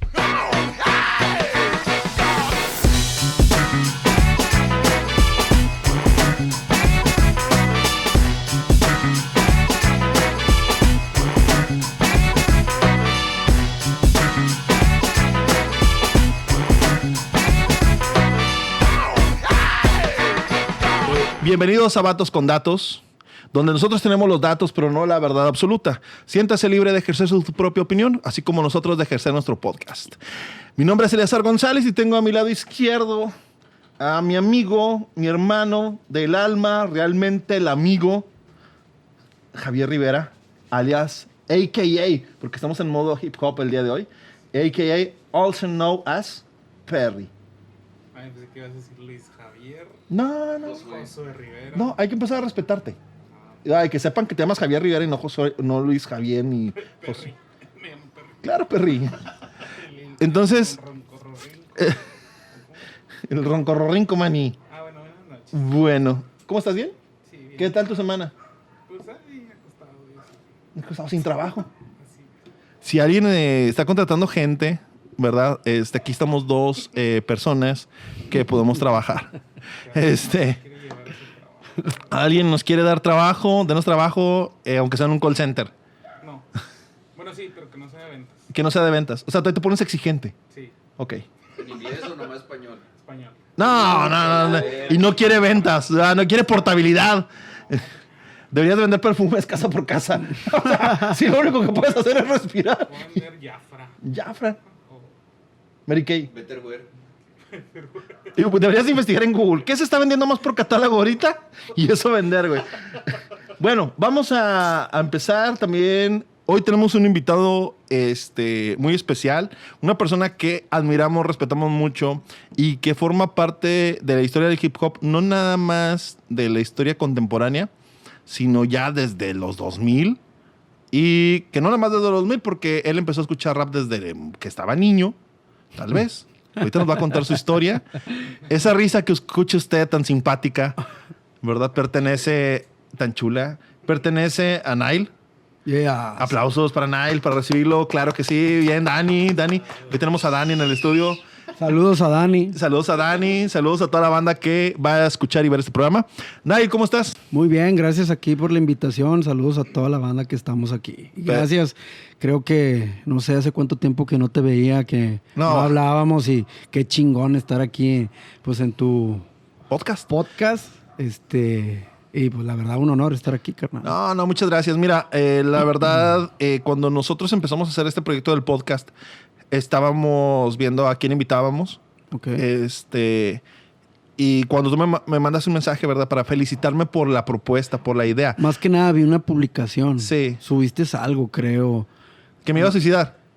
Bienvenidos a Vatos con Datos, donde nosotros tenemos los datos, pero no la verdad absoluta. Siéntase libre de ejercer su propia opinión, así como nosotros de ejercer nuestro podcast. Mi nombre es Eleazar González y tengo a mi lado izquierdo a mi amigo, mi hermano del alma, realmente el amigo, Javier Rivera, alias AKA, porque estamos en modo hip hop el día de hoy, AKA, also known as Perry. Ay, pensé que ibas a decir Luis Javier. No, no. Josué Rivera. No, hay que empezar a respetarte. Ay, que sepan que te llamas Javier Rivera y no, Josué- no Luis Javier ni José. Me llamo Perry. Claro, Perry. Entonces, El roncorrorín. el roncorrorinco maní. Ah, bueno, buenas noches. Bueno, ¿cómo estás bien? Sí, bien. ¿Qué tal tu semana? Pues ahí acostado. Estamos sin trabajo. Si alguien eh, está contratando gente, ¿verdad? Este, aquí estamos dos eh, personas que podemos trabajar. Este, Quiere llevar ese trabajo. Alguien nos quiere dar trabajo, denos trabajo, eh, aunque sea en un call center, No. Bueno, sí, pero que no sea de ventas. que no sea de ventas. O sea, tú te pones exigente. Sí, Ok. ¿En inglés o nomás español? español. No, no, no, no. Y no quiere ventas, o sea, no quiere portabilidad. Deberías vender perfumes casa por casa. O sea, si lo único que puedes hacer es respirar. Puedo vender Jafra. Ya, Fran. O Mary Kay. Betterware. Digo, pues deberías investigar en Google. ¿Qué se está vendiendo más por catálogo ahorita? Y eso vender, güey. Bueno, vamos a, a empezar también. Hoy tenemos un invitado este, muy especial, una persona que admiramos, respetamos mucho y que forma parte de la historia del hip hop, no nada más de la historia contemporánea, sino ya desde los 2000 y que no nada más desde los 2000 porque él empezó a escuchar rap desde que estaba niño, tal vez. Ahorita nos va a contar su historia. Esa risa que escucha usted tan simpática, ¿verdad? Pertenece, tan chula, pertenece a Nile. Yeah. Aplausos para Nile, para recibirlo. Claro que sí. Bien, Dani, Dani. Hoy tenemos a Dani en el estudio. Saludos a Dani. Saludos a Dani, saludos a toda la banda que va a escuchar y ver este programa. Nile, ¿cómo estás? Muy bien, gracias aquí por la invitación. Saludos a toda la banda que estamos aquí. Gracias. Creo que no sé hace cuánto tiempo que no te veía, que No. no, hablábamos y qué chingón estar aquí, pues en tu Podcast. podcast. Este y pues la verdad un honor estar aquí, carnal. No, no, muchas gracias. Mira, eh, la verdad, eh, cuando nosotros empezamos a hacer este proyecto del podcast, estábamos viendo a quién invitábamos. Ok. Este. Y cuando tú me, me mandas un mensaje, ¿verdad? Para felicitarme por la propuesta, por la idea. Más que nada vi una publicación. Sí. Subiste algo, creo. Que me iba a suicidar.